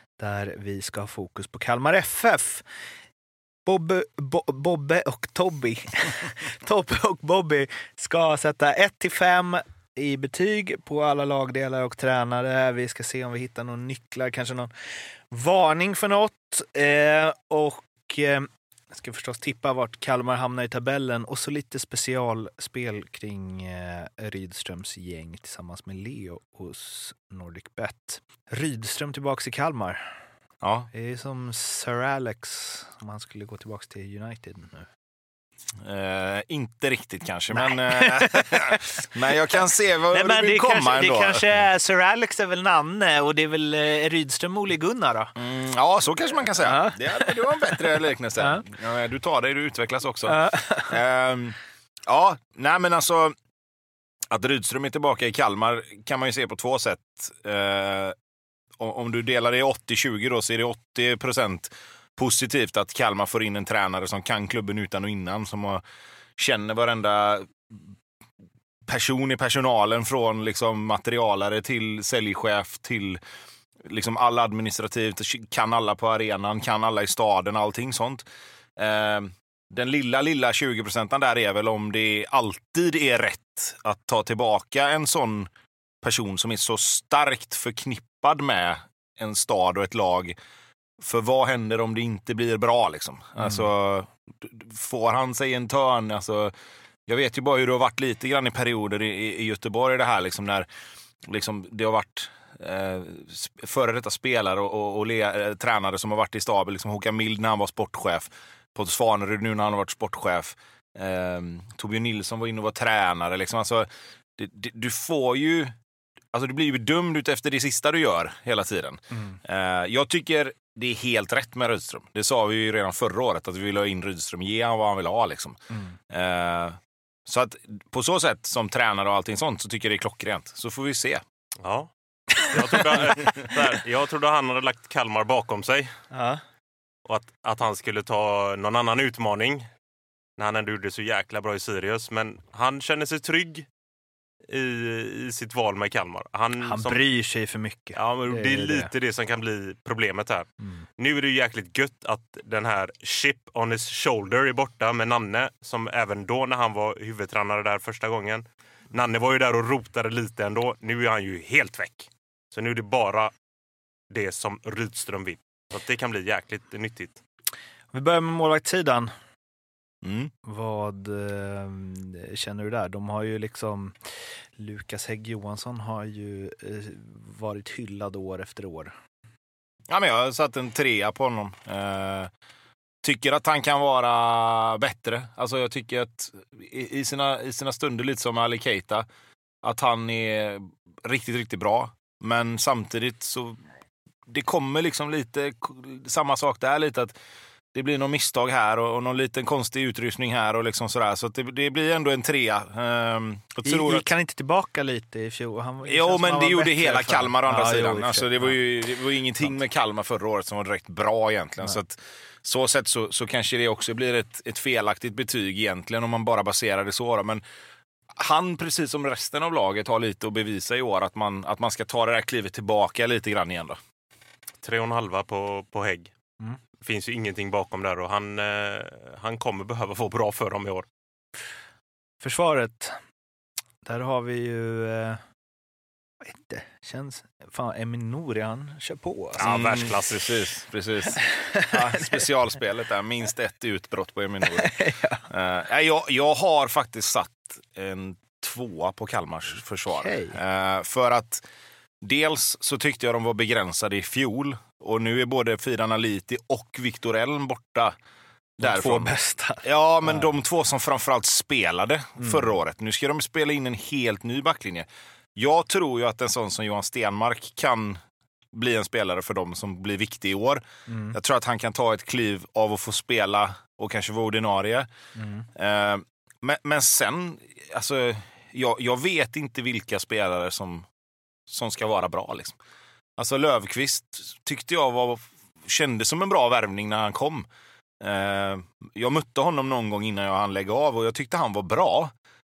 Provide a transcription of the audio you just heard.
där vi ska ha fokus på Kalmar FF. Bobbe, Bo, Bobbe och Tobby, Tobbe och Bobby ska sätta 1 till 5 i betyg på alla lagdelar och tränare. Vi ska se om vi hittar några nycklar, kanske någon varning för något. Eh, och eh, jag ska förstås tippa vart Kalmar hamnar i tabellen och så lite specialspel kring eh, Rydströms gäng tillsammans med Leo hos Nordic Bet. Rydström tillbaks i Kalmar. Ja. Det är som Sir Alex om han skulle gå tillbaks till United nu. Eh, inte riktigt kanske, men, eh, men jag kan se vad Nej, du vill det, komma kanske, ändå. det kanske är Sir Alex är väl Nanne och det är väl eh, Rydström Ole Gunnar då? Mm, ja, så kanske man kan säga. Ja. Det, det var en bättre liknelse. Ja, Du tar dig, du utvecklas också. Ja. Ehm, ja, nej men alltså. Att Rydström är tillbaka i Kalmar kan man ju se på två sätt. Om, du delar det i 80-20 då så är det 80 procent positivt att Kalmar får in en tränare som kan klubben utan och innan. Som har, känner varenda person i personalen från liksom materialare till säljchef till liksom all administrativt, kan alla på arenan, kan alla i staden, allting sånt. Eh, den lilla, lilla 20 procenten där är väl om det alltid är rätt att ta tillbaka en sån person som är så starkt förknippad med en stad och ett lag. För vad händer om det inte blir bra liksom? Alltså, får han sig en törn? Alltså, jag vet ju bara hur det har varit lite grann i perioder i, i Göteborg det här liksom när liksom, det har varit eh, före detta spelare och, och, och le, eh, tränare som har varit i staben. Liksom Håkan Mild när han var sportchef. Pontus Svanerud nu när han har varit sportchef. Eh, Torbjörn Nilsson var inne och var tränare. Liksom. Alltså, det, det, du får ju... Alltså du blir ju dömd ut efter det sista du gör hela tiden. Eh, jag tycker det är helt rätt med Rydström. Det sa vi ju redan förra året att vi vill ha in Rydström. Ge han vad han vill ha liksom. Eh, så att på så sätt som tränare och allting sånt så tycker jag det är klockrent. Så får vi se. Ja. Jag trodde, där, jag trodde han hade lagt Kalmar bakom sig Ja. och att, att han skulle ta någon annan utmaning när han ändå gjorde så jäkla bra i Sirius. Men han känner sig trygg i, i sitt val med Kalmar. Han, Han som, bryr sig för mycket. Ja, men Det det är det. lite det som kan bli problemet här. Mm. Nu är det ju jäkligt gött att den här chip on his shoulder är borta med Nanne, som även då när han var huvudtränare där första gången. Nanne var ju där och rotade lite ändå. Nu är han ju helt väck. Så nu är det bara det som Rydström vill. Så det kan bli jäkligt nyttigt. Vi börjar med målvaktssidan. Mm. Vad eh, känner du där? De har ju liksom Lukas Hägg Johansson har ju eh, varit hyllad år efter år. Ja, men jag har satt en trea på honom. Eh, tycker att han kan vara bättre. Alltså jag tycker att i, i, sina, i sina stunder, lite som Ali Keita, att han är riktigt, riktigt bra. Men samtidigt så det kommer liksom lite samma sak där lite att det blir något misstag här och, och någon liten konstig utrustning här och liksom sådär. Så att det, det blir ändå en trea. Ehm, jag tror Gick att, han inte tillbaka lite i fjol? Han, Jo, men det gjorde hela för- Kalmar å andra Ja, jo, sidan. för Alltså, det, var ju, det var ju ingenting med Kalmar förra året som var direkt bra egentligen. Nej. Så att, så sätt så, så kanske det också blir ett, ett felaktigt betyg egentligen om man bara baserar det så. Då. Men han, precis som resten av laget, har lite att bevisa i år. Att man, att man ska ta det där klivet tillbaka lite grann igen. Då. Tre och en halva på, på Hägg. Mm. Finns ju ingenting bakom där och han, eh, han kommer behöva få bra för dem i år. Försvaret. Där har vi ju... Eh, inte, känns... Fan, Emin Nouri, han kör på. Alltså. Ja, Mm, världsklass. Precis. precis. Ja, specialspelet där, minst ett utbrott på Emin Nouri. Eh, jag, jag har faktiskt satt en tvåa på Kalmars försvar. Okej. Eh, för att dels så tyckte jag de var begränsade i fjol och nu är både Fidan Aliti och Viktor Elm borta. De två därifrån. bästa. Ja, men Ja. de två som framförallt spelade Mm. förra året. Nu ska de spela in en helt ny backlinje. Jag tror ju att en sån som Johan Stenmark kan bli en spelare för dem som blir viktig i år. Mm. Jag tror att han kan ta ett kliv av att få spela och kanske vara ordinarie. Mm. Eh, men, men sen, alltså, jag, jag vet inte vilka spelare som, som ska vara bra. Liksom. Alltså Lövkvist tyckte jag var, kändes som en bra värvning när han kom. Eh, jag mötte honom någon gång innan jag hann lägga av och jag tyckte han var bra.